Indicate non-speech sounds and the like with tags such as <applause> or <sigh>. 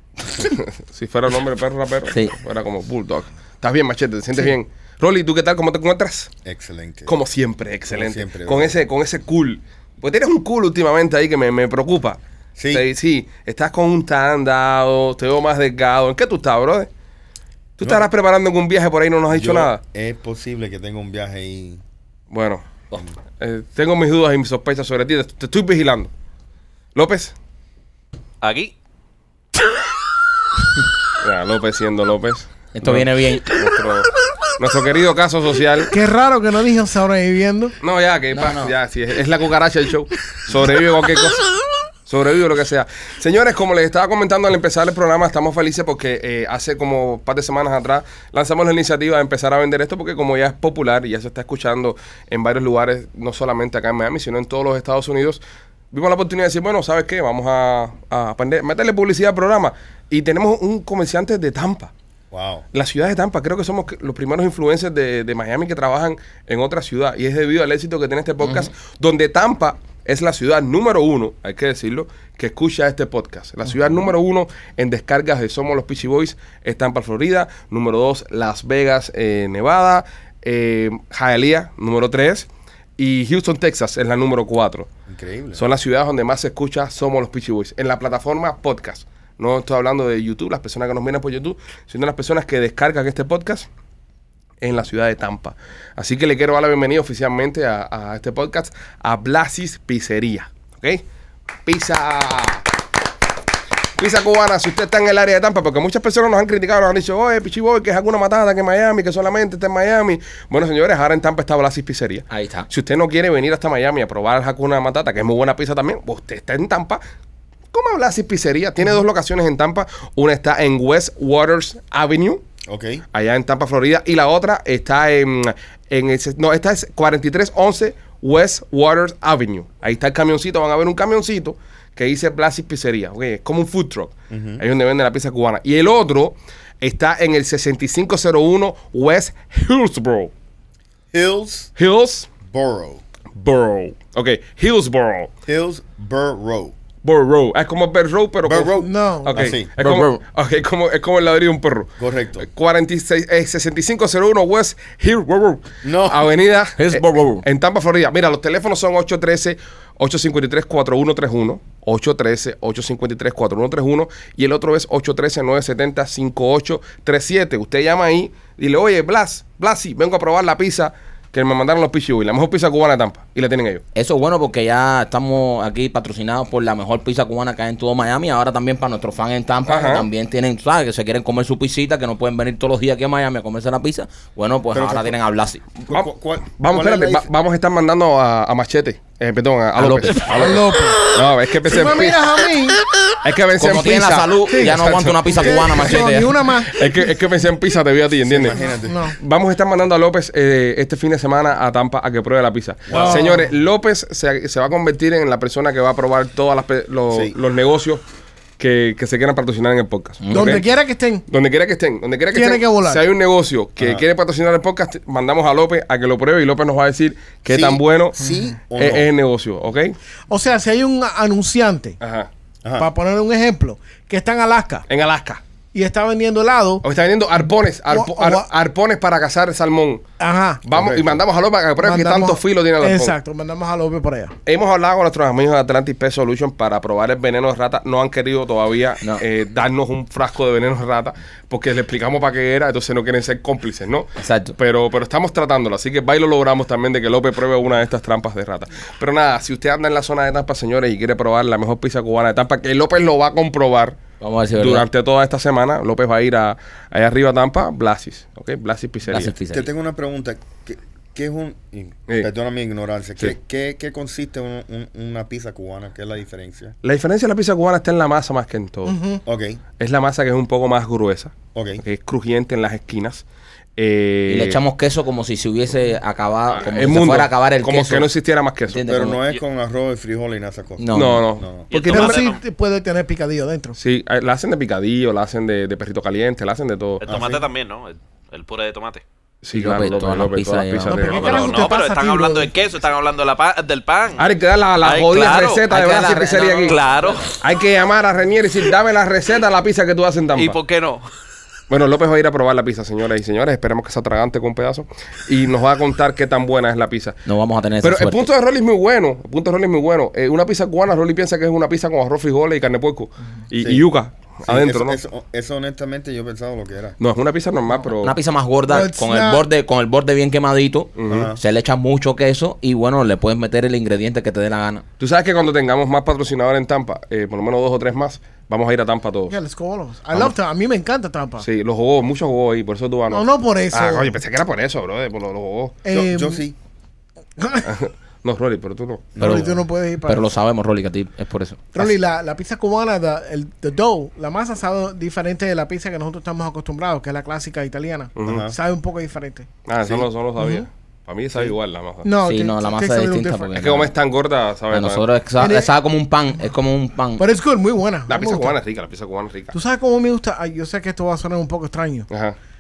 <laughs> si fuera un hombre perro rapero, Sí. fuera como Bulldog. ¿Estás bien, Machete? ¿Te sientes bien? Rolly, ¿tú qué tal? ¿Cómo te encuentras? Excelente. Como siempre, excelente. siempre, con, bro. ese, con ese cool. Pues tienes un cool últimamente ahí que me, me preocupa. Sí. Te- sí, estás con un tan dado, te veo más delgado. ¿En qué tú estás, brother? ¿Tú estarás preparando algún viaje por ahí no nos has dicho Yo- nada? Es posible que tenga un viaje ahí. Bueno, eh, tengo mis dudas y mis sospechas sobre ti. Te, te estoy vigilando. López. Aquí. Ya, López siendo López. Esto No, viene bien. Nuestro, nuestro querido caso social. Qué raro que no dijo sobreviviendo. No, ya, que pa- ya, sí, es, es la cucaracha el show. Sobrevive cualquier cosa. Sobrevive lo que sea. Señores, como les estaba comentando al empezar el programa, estamos felices porque eh, hace como un par de semanas atrás lanzamos la iniciativa de empezar a vender esto porque como ya es popular y ya se está escuchando en varios lugares, no solamente acá en Miami, sino en todos los Estados Unidos, vimos la oportunidad de decir, bueno, ¿sabes qué? Vamos a, a poner- meterle publicidad al programa. Y tenemos un comerciante de Tampa. Wow. La ciudad de Tampa, creo que somos que- los primeros influencers de, de Miami que trabajan en otra ciudad. Y es debido al éxito que tiene este podcast, donde Tampa es la ciudad número uno, hay que decirlo, que escucha este podcast. La ciudad número uno en descargas de Somos los Peachy Boys es Tampa, Florida. Número dos, Las Vegas, eh, Nevada. Eh, Hialeah, número tres. Y Houston, Texas es la número cuatro. Increíble. Son las ciudades donde más se escucha Somos los Peachy Boys. En la plataforma podcast. No estoy hablando de YouTube, las personas que nos miran por YouTube, sino las personas que descargan este podcast en la ciudad de Tampa. Así que le quiero dar la bienvenida oficialmente a, a este podcast a Blasis Pizzería. ¿Ok? Pizza. Pizza cubana, si usted está en el área de Tampa, porque muchas personas nos han criticado, nos han dicho, oye, Pichiboy, que es alguna matata que en Miami, que solamente está en Miami. Bueno, señores, ahora en Tampa está Blasis Pizzería. Ahí está. Si usted no quiere venir hasta Miami a probar el Hakuna Matata, que es muy buena pizza también, pues, usted está en Tampa. ¿Cómo hablas y pizzería? Tiene dos locaciones en Tampa. Una está en West Waters Avenue, Ok. allá en Tampa, Florida, y la otra está en, en el se- no, esta es 4311 West Waters Avenue. Ahí está el camioncito, van a ver un camioncito que dice Blasis Pizzería, ok, es como un food truck, ahí es donde venden la pizza cubana. Y el otro está en el 6501 West Hillsboro. Hillsboro. Hills Borough. Ok, Hillsborough. Hillsboro. Borough. Ah, Es como Borough, pero. con- Borough. No. Ok, Así. Es, como, Borough. ok, es como, es como el ladrillo de un perro. Correcto. 46, eh, 6501 West Hillsborough. No. <laughs> Avenida. Hillsborough. eh, en Tampa, Florida. Mira, los teléfonos son 813-853-4131. 813-853-4131. Y el otro es 813-970-5837. Usted llama ahí. Dile, oye, Blas, Blasi, vengo a probar la pizza que me mandaron los Pichiboy. La mejor pizza cubana de Tampa. Y la tienen ellos. Eso es bueno porque ya estamos aquí patrocinados por la mejor pizza cubana que hay en todo Miami. Ahora también para nuestros fans en Tampa, Ajá. que también tienen, ¿sabes? Que se quieren comer su pisita, que no pueden venir todos los días aquí a Miami a comerse la pizza. Bueno, pues Pero ahora que- tienen a Blasi. ¿Cu- cu- cuál- Vamos, cuál es la espérate, va- dif- vamos a estar mandando a, a Machete, eh, perdón, a, a A López. López. A López. No, es que pensé Pues Tú me en miras pizza. a <laughs> mí. Es que pensé en Como tiene la pizza. salud, Sí, ya no exacto. aguanta una pizza cubana, No, machete. ni una más. Es que, es que pensé en pizza, te vi a ti, ¿entiendes? Imagínate. No. Vamos a estar mandando a López eh, este fin de semana a Tampa a que pruebe la pizza. Señores, López se, se va a convertir en la persona que va a probar todos los, Sí. los negocios que, que se quieran patrocinar en el podcast. Donde ¿ok? quiera que estén. Donde quiera que estén, donde quiera que Tiene estén, que volar. si hay un negocio que Ajá. quiere patrocinar el podcast, mandamos a López a que lo pruebe y López nos va a decir qué Sí, tan bueno Eh, sí o es, no. es el negocio, ¿ok? O sea, si hay un anunciante, Ajá. Ajá. para poner un ejemplo, que está en Alaska En Alaska. y está vendiendo helado. O está vendiendo arpones, arpo- O- o- ar- arpones para cazar salmón. Ajá. Vamos Correcto. y mandamos a López a que pruebe que Mandamos- tanto filo tiene el arpón. Exacto, mandamos a López por allá. Hemos hablado con nuestros amigos de Atlantic Pest Solution para probar el veneno de rata. No han querido todavía No. eh, darnos un frasco de veneno de rata porque le explicamos para qué era, entonces no quieren ser cómplices, ¿no? Exacto. Pero, pero estamos tratándolo, así que ahí lo logramos también de que López pruebe una de estas trampas de rata. Pero nada, si usted anda en la zona de Tampa, señores, y quiere probar la mejor pizza cubana de Tampa, que López lo va a comprobar. Vamos a ver si es verdad. Durante toda esta semana, López va a ir a, allá arriba a Tampa, Blasis, ¿ok? Blasis Pizzería. Blasis Pizzería. Te tengo una pregunta. ¿Qué, ¿Qué es un. y Perdona mi ignorancia. ¿Qué, Sí. qué, qué consiste un- un- una pizza cubana? ¿Qué es la diferencia? La diferencia de la pizza cubana está en la masa más que en todo. Mm. Ok, Es la masa que es un poco más gruesa, ok. que es crujiente en las esquinas. Y Eh, le echamos queso como si se hubiese acabado, como el si se mundo, fuera a acabar el como queso. que no existiera más queso. ¿Entiendes? Pero Como- no es con arroz y frijoles y nada de esas cosas. No. No, no. No, no. Y el Pero tomate sí tam- te- puede tener picadillo dentro. Sí, eh, la hacen de picadillo, la hacen de, de perrito caliente, la hacen de todo. El tomate también, ¿no? El, el puré de tomate. Sí, claro, López, López, todas las López, todas las pizzas pizzas. llevan- de- No, No, ¿Qué carajo pero, te no, pero pasa a están ti, hablando brother? del queso, están hablando de la pa- del pan. Ahora hay que dar la, la Ay, jodida claro, receta hay de que Brasil dar la- Pizzería no, no, aquí. <laughs> Claro. Hay que llamar a Renier y decir, dame la receta de la pizza que tú haces en Tampa. ¿Y por qué no? <laughs> Bueno, López va a ir a probar la pizza, señoras y señores. Esperemos que se atragante con un pedazo. Y nos va a contar qué tan buena es la pizza. No vamos a tener esa Pero el suerte. punto de Rolly es muy bueno. El punto de Rolly es muy bueno. Eh, una pizza cubana, Rolly piensa que es una pizza con arroz, frijoles y carne de puerco. Y, Sí. y yuca Sí, adentro, eso, ¿no? Eso, eso honestamente yo pensaba lo que era. No, es una pizza normal, pero... Una pizza más gorda, Pero it's con el not- borde, con el borde bien quemadito. Mm. Ajá. Se le echa mucho queso y bueno, le puedes meter el ingrediente que te dé la gana. Tú sabes que cuando tengamos más patrocinadores en Tampa, eh, por lo menos dos o tres más, vamos a ir a Tampa todos. Yeah, let's go, vamos. I love Tampa. A mí me encanta Tampa. Sí, los jugó, muchos jugó ahí, por eso tú vas. No, no por eso. Ah, coño, pensé que era por eso, bro, por los, los jugó. Yo, Em, <laughs> yo sí. No, Rolly, pero tú no. Rolly, Pero- tú no puedes ir para Pero lo sabemos, Rolly, que a ti es por eso. Rolly, la, la pizza cubana, the, el, the dough, la masa sabe diferente de la pizza que nosotros estamos acostumbrados, que es la clásica italiana. Ajá. Sabe un poco diferente. Ah, eso Sí. no, eso no lo sabía. Para mí sabe igual la masa. No, sí, ta- no, la ta- masa tastes a es little distinta different. porque Es que como es tan gorda, a ¿sabes? nosotros es- sabe, sabe como un pan, es como un pan. But it's good, muy buena. La Me pizza gusta. cubana es rica, la pizza cubana es rica. ¿Tú sabes cómo me gusta? Ay, yo sé que esto va a sonar un poco extraño. Ajá.